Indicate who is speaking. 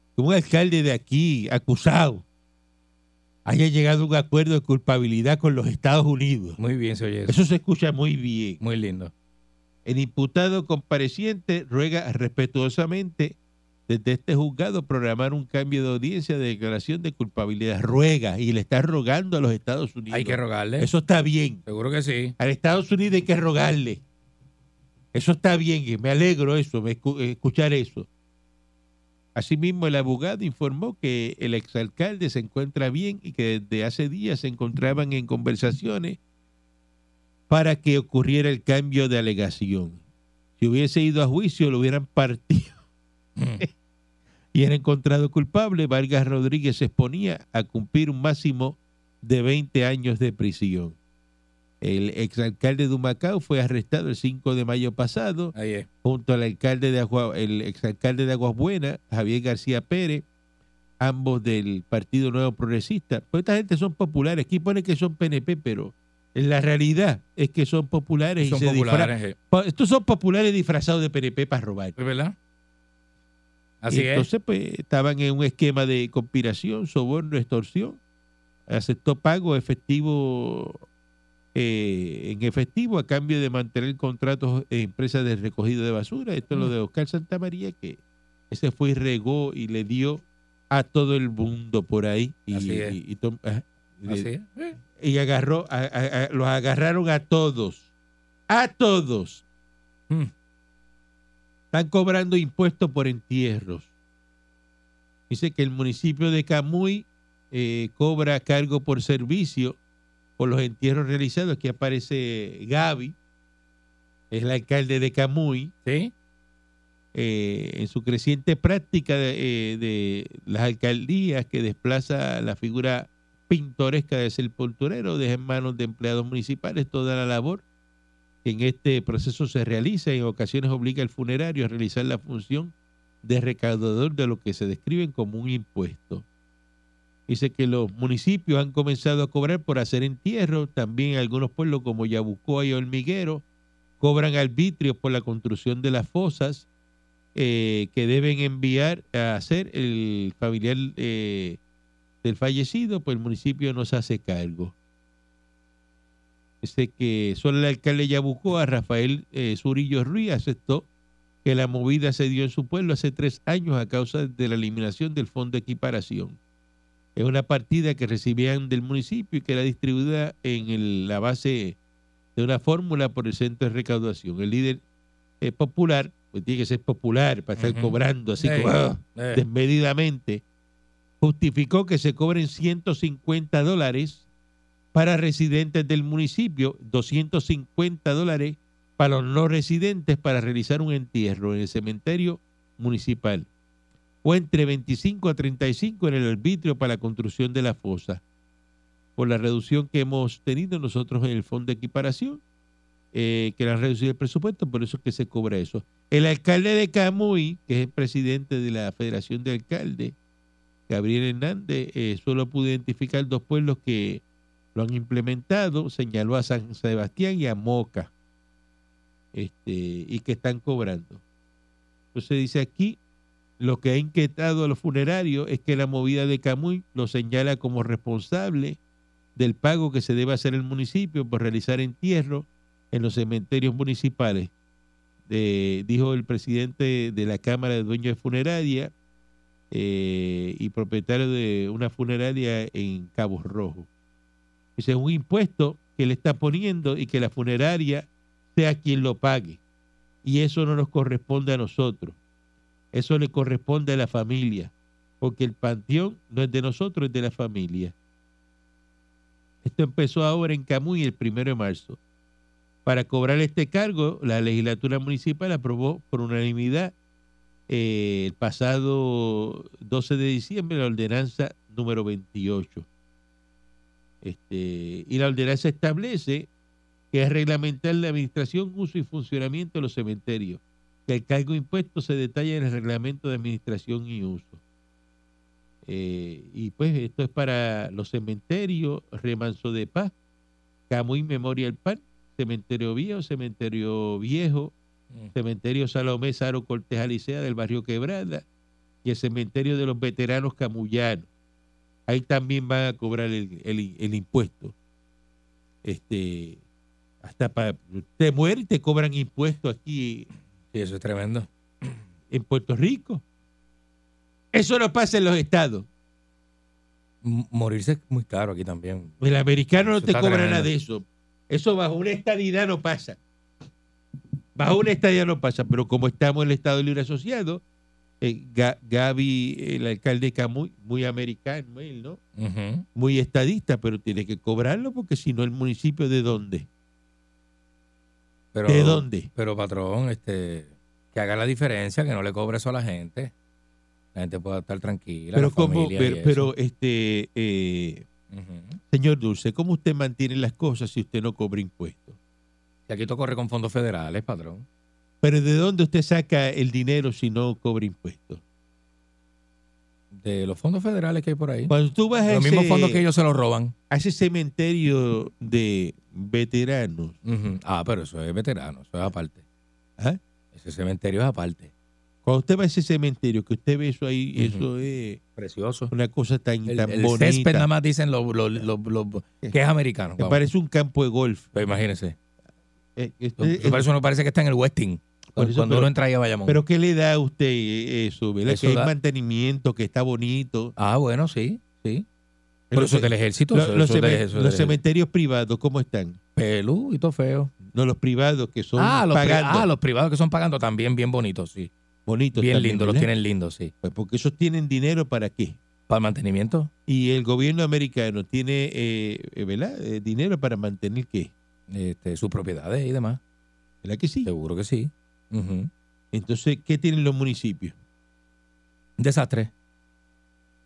Speaker 1: que un alcalde de aquí, acusado, haya llegado a un acuerdo de culpabilidad con los Estados Unidos.
Speaker 2: Muy bien se oye eso.
Speaker 1: Eso se escucha muy bien.
Speaker 2: Muy lindo.
Speaker 1: El imputado compareciente ruega respetuosamente desde este juzgado programar un cambio de audiencia de declaración de culpabilidad. Ruega y le está rogando a los Estados Unidos.
Speaker 2: Hay que rogarle.
Speaker 1: Eso está bien.
Speaker 2: Seguro que sí.
Speaker 1: Al Estados Unidos hay que rogarle. Eso está bien, y me alegro eso, me escu- eh, escuchar eso. Asimismo, el abogado informó que el exalcalde se encuentra bien y que desde hace días se encontraban en conversaciones para que ocurriera el cambio de alegación. Si hubiese ido a juicio, lo hubieran partido
Speaker 2: Mm.
Speaker 1: y era encontrado culpable, Vargas Rodríguez se exponía a cumplir un máximo de 20 años de prisión. El exalcalde de Humacao fue arrestado el 5 de mayo pasado
Speaker 2: Ahí es.
Speaker 1: junto al alcalde de Agua, el exalcalde de Aguas Buenas, Javier García Pérez, ambos del Partido Nuevo Progresista. Pues esta gente son populares, aquí pone que son PNP, pero en la realidad es que son populares y
Speaker 2: Son
Speaker 1: se disfra-
Speaker 2: populares. eh.
Speaker 1: po- Estos son populares disfrazados de PNP para robar.
Speaker 2: ¿Es verdad?
Speaker 1: Y
Speaker 2: Así
Speaker 1: entonces, pues, estaban en un esquema de conspiración, soborno, extorsión. Aceptó pago efectivo eh, en efectivo a cambio de mantener contratos en empresas de recogido de basura. Esto es
Speaker 2: Mm.
Speaker 1: lo de Oscar Santa María, que ese fue y regó y le dio a todo el mundo por ahí. Y,
Speaker 2: Así es.
Speaker 1: y- y tom- ah, ajá.
Speaker 2: es. Así es. Eh.
Speaker 1: Y agarró, a- a- a- los agarraron a todos. A todos.
Speaker 2: Mm.
Speaker 1: Están cobrando impuestos por entierros. Dice que el municipio de Camuy eh, cobra cargo por servicio por los entierros realizados. Aquí aparece Gaby, es el alcalde de Camuy
Speaker 2: Sí.
Speaker 1: eh, en su creciente práctica de, eh, de las alcaldías que desplaza la figura pintoresca de ser porturero, deja en manos de empleados municipales toda la labor que en este proceso se realiza y en ocasiones obliga al funerario a realizar la función de recaudador de lo que se describen como un impuesto. Dice que los municipios han comenzado a cobrar por hacer entierro, también algunos pueblos como Yabucoa y Hormiguero cobran arbitrios por la construcción de las fosas eh, que deben enviar a hacer el familiar eh, del fallecido, pues el municipio no se hace cargo. Dice que solo el alcalde de Yabucoa, Rafael eh, Zurillo Ruiz, aceptó que la movida se dio en su pueblo hace tres años a causa de la eliminación del fondo de equiparación. Es una partida que recibían del municipio y que era distribuida en el- la base de una fórmula por el centro de recaudación. El líder eh, popular, pues tiene que ser popular para estar
Speaker 2: Ujú.
Speaker 1: cobrando así
Speaker 2: Ey,
Speaker 1: como, ¡ah!
Speaker 2: eh.
Speaker 1: desmedidamente, justificó que se cobren 150 dólares para residentes del municipio, 250 dólares para los no residentes para realizar un entierro en el cementerio municipal o entre 25 a 35 en el arbitrio para la construcción de la fosa. Por la reducción que hemos tenido nosotros en el fondo de equiparación, eh, que la han reducido el presupuesto, por eso es que se cobra eso. El alcalde de Camuy, que es el presidente de la Federación de Alcaldes, Gabriel Hernández, eh, solo pudo identificar dos pueblos que lo han implementado, señaló a San Sebastián y a Moca, este, y que están cobrando. Entonces dice aquí, lo que ha inquietado a los funerarios es que la movida de Camuy lo señala como responsable del pago que se debe hacer el municipio por realizar entierro en los cementerios municipales de- dijo el presidente de la Cámara de Dueños de Funeraria eh, y propietario de una funeraria en Cabo Rojo. Ese es un impuesto que le está poniendo y que la funeraria sea quien lo pague. Y eso no nos corresponde a nosotros. Eso le corresponde a la familia. Porque el panteón no es de nosotros, es de la familia. Esto empezó ahora en Camuy el primero de marzo. Para cobrar este cargo, la legislatura municipal aprobó por unanimidad eh, el pasado 12 de diciembre la ordenanza número 28. Este, y la ordenanza establece que es reglamentar la administración, uso y funcionamiento de los cementerios, que el cargo impuesto se detalla en el reglamento de administración y uso. Eh, y pues esto es para los cementerios, Remanso de Paz, Camuy Memorial Park, Cementerio Viejo, Cementerio Viejo, Cementerio Salomé Saro Cortés Alicea del barrio Quebrada y el Cementerio de los Veteranos Camullanos. Ahí también van a cobrar el, el- el impuesto. Este, hasta para te mueres y te cobran impuesto aquí
Speaker 2: Sí, eso es tremendo.
Speaker 1: en Puerto Rico. Eso no pasa en los estados.
Speaker 2: M- morirse es muy caro aquí también.
Speaker 1: El americano no
Speaker 2: Eso
Speaker 1: te
Speaker 2: está
Speaker 1: cobra
Speaker 2: tremendo.
Speaker 1: nada de eso. Eso bajo una estadidad no pasa. Bajo una estadidad no pasa, pero como estamos en el Estado Libre Asociado, eh, Ga- Gaby, el alcalde de Camuy, muy americano él, ¿no?
Speaker 2: Ujú.
Speaker 1: Muy estadista, pero tiene que cobrarlo porque si no el municipio de dónde?
Speaker 2: Pero,
Speaker 1: ¿De dónde?
Speaker 2: Pero patrón, este, que haga la diferencia, que no le cobre eso a la gente. La gente pueda estar tranquila.
Speaker 1: pero
Speaker 2: la
Speaker 1: como,
Speaker 2: familia y
Speaker 1: pero,
Speaker 2: eso.
Speaker 1: pero, este, eh,
Speaker 2: Ujú.
Speaker 1: señor Dulce, ¿cómo usted mantiene las cosas si usted no cobra impuestos?
Speaker 2: Y aquí todo corre con fondos federales, patrón.
Speaker 1: Pero ¿de dónde usted saca el dinero si no cobra impuestos?
Speaker 2: De los fondos federales que hay por ahí.
Speaker 1: Cuando tú vas a
Speaker 2: los mismos
Speaker 1: ese-
Speaker 2: fondos que ellos se los roban.
Speaker 1: a ese cementerio de veteranos.
Speaker 2: Ujú. Ah, pero eso es veterano, eso es aparte.
Speaker 1: ¿ah?
Speaker 2: Ese cementerio es aparte.
Speaker 1: Cuando usted va a ese cementerio, que usted ve eso ahí,
Speaker 2: Ujú.
Speaker 1: eso es
Speaker 2: Precioso.
Speaker 1: una cosa tan,
Speaker 2: El,
Speaker 1: tan
Speaker 2: el
Speaker 1: bonita.
Speaker 2: césped nada más dicen los los- los- los- que es americano.
Speaker 1: Me
Speaker 2: vamos.
Speaker 1: parece un campo de golf.
Speaker 2: Pero imagínense.
Speaker 1: Eh,
Speaker 2: Eso-
Speaker 1: usted-
Speaker 2: eso parece, uno parece que está en el Westin.
Speaker 1: Por eso,
Speaker 2: cuando
Speaker 1: pero-
Speaker 2: uno entra ahí a Bayamón.
Speaker 1: pero ¿qué le da a usted eso? ¿verdad?
Speaker 2: Eso
Speaker 1: que
Speaker 2: da-
Speaker 1: hay mantenimiento, que está bonito.
Speaker 2: ah, bueno, sí, sí. Pero
Speaker 1: Entonces,
Speaker 2: eso es del ejército.
Speaker 1: lo-
Speaker 2: eso-
Speaker 1: los
Speaker 2: eso es del-
Speaker 1: cemen-
Speaker 2: eso
Speaker 1: los
Speaker 2: es del-
Speaker 1: cementerios privados, ¿cómo están?
Speaker 2: Pelú y todo feo.
Speaker 1: No, los privados que son
Speaker 2: Ah los, pri-
Speaker 1: pagando.
Speaker 2: ah, los privados que son pagando también bien bonitos, sí.
Speaker 1: bonitos
Speaker 2: Bien
Speaker 1: también,
Speaker 2: lindos, los
Speaker 1: ¿verdad?
Speaker 2: tienen lindos, sí.
Speaker 1: Pues Porque esos tienen dinero para qué.
Speaker 2: Para el mantenimiento,
Speaker 1: Y el gobierno americano tiene, eh, eh, ¿verdad? Eh, dinero para mantener qué.
Speaker 2: este, sus propiedades y demás.
Speaker 1: ¿Verdad que sí?
Speaker 2: Seguro que sí. Ujú.
Speaker 1: Entonces, ¿qué tienen los municipios?
Speaker 2: Desastre.